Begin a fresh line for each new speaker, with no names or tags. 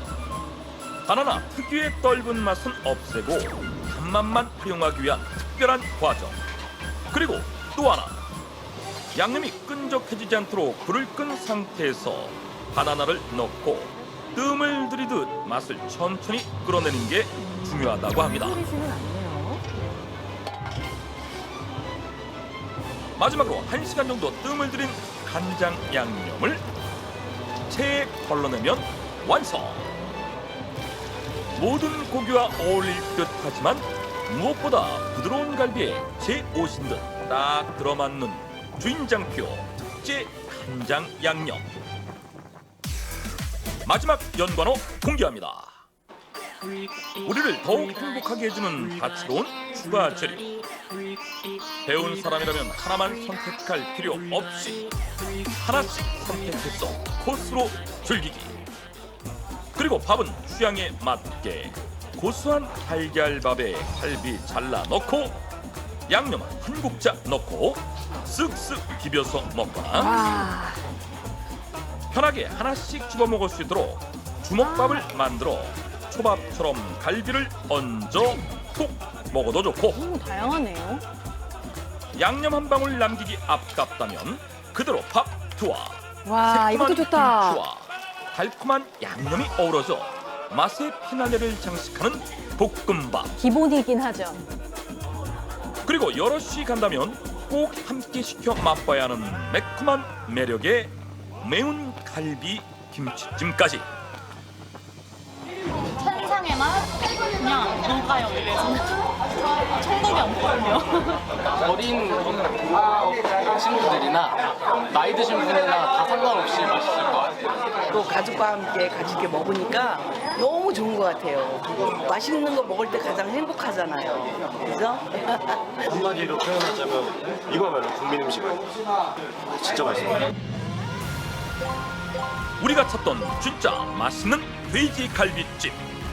바나나 특유의 떫은 맛은 없애고 단맛만 활용하기 위한 특별한 과정. 그리고 또 하나 양념이 끈적해지지 않도록 불을 끈 상태에서 바나나를 넣고 뜸을 들이듯 맛을 천천히 끌어내는 게 중요하다고 합니다. 마지막으로 1시간 정도 뜸을 들인 간장 양념을 체에 걸러내면 완성! 모든 고기와 어울릴 듯 하지만 무엇보다 부드러운 갈비에 제 오신 듯딱 들어맞는 주인장표 특제 간장 양념. 마지막 연관어 공개합니다. 우리를 더욱 행복하게 해주는 다채로운 추가 재료. 배운 사람이라면 하나만 선택할 필요 없이 하나씩 선택해서 코스로 즐기기 그리고 밥은 취향에 맞게. 고소한 달걀밥에 갈비 잘라 넣고 양념은 한 국자 넣고 쓱쓱 비벼서 먹거나
와,
편하게 하나씩 집어 먹을 수 있도록 주먹밥을 만들어 초밥처럼 갈비를 얹어 푹 먹어도 좋고
너무 다양하네요.
양념 한 방울 남기기 아깝다면 그대로 밥 투하.
와, 이것도 좋다.
김치와 달콤한 양념이 어우러져 맛의 피날레를 장식하는 볶음밥
기본이긴 하죠.
그리고 여럿이 간다면 꼭 함께 시켜 맛봐야 하는 매콤한 매력의 매운 갈비 김치찜까지
천상의 맛? 그냥 뭔가요? 이래 천국이 없거든요.
어린 친구들이나 나이 드신 분이나 다 상관없이 맛있을 것 같아요.
또 가족과 함께 같이 이렇게 먹으니까 너무 좋은 것 같아요. 맛있는 거 먹을 때 가장 행복하잖아요. 그죠?
한마디로 표현하자면 이거야말로 국민 음식 아니에요. 진짜 맛있어요.
우리가 찾던 진짜 맛있는 돼지 갈비찜